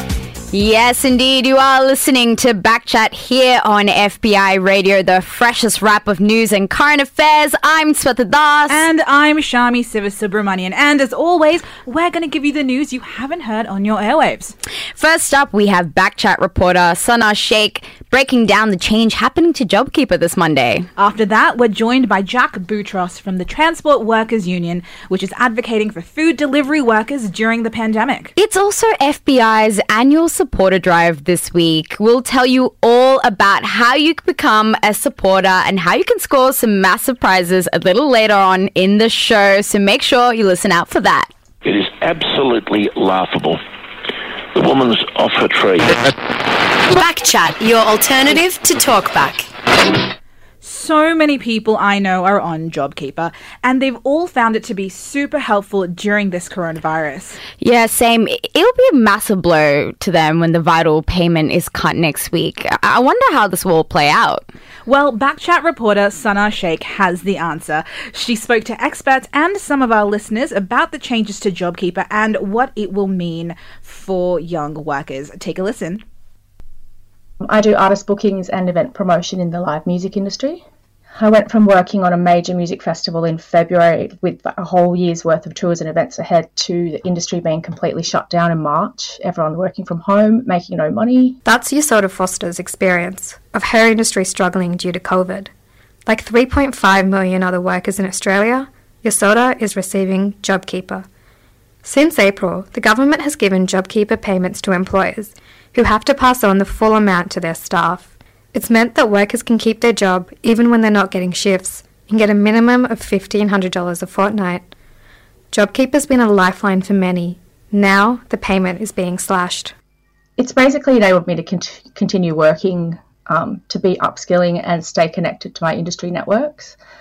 Yes, indeed. You are listening to Backchat here on FBI Radio, the freshest wrap of news and current affairs. I'm Sweta Das. And I'm Shami Sivasubramanian. And as always, we're going to give you the news you haven't heard on your airwaves. First up, we have Backchat reporter Sana Shaikh breaking down the change happening to JobKeeper this Monday. After that, we're joined by Jack Boutros from the Transport Workers Union, which is advocating for food delivery workers during the pandemic. It's also FBI's annual supporter drive this week. We'll tell you all about how you can become a supporter and how you can score some massive prizes a little later on in the show. So make sure you listen out for that. It is absolutely laughable. The woman's off her tree. Backchat, your alternative to talkback. So many people I know are on JobKeeper, and they've all found it to be super helpful during this coronavirus. Yeah, same. It'll be a massive blow to them when the vital payment is cut next week. I- I wonder how this will all play out. Well, Backchat reporter Sana Shaikh has the answer. She spoke to experts and some of our listeners about the changes to JobKeeper and what it will mean for young workers. Take a listen. I do artist bookings and event promotion in the live music industry. I went from working on a major music festival in February with a whole year's worth of tours and events ahead to the industry being completely shut down in March, everyone working from home, making no money. That's Yasoda Foster's experience of her industry struggling due to COVID. Like 3.5 million other workers in Australia, Yasoda is receiving JobKeeper. Since April, the government has given JobKeeper payments to employers who have to pass on the full amount to their staff. It's meant that workers can keep their job even when they're not getting shifts and get a minimum of $1,500 a fortnight. JobKeeper's been a lifeline for many. Now the payment is being slashed. It's basically enabled me to cont- continue working, um, to be upskilling and stay connected to my industry networks.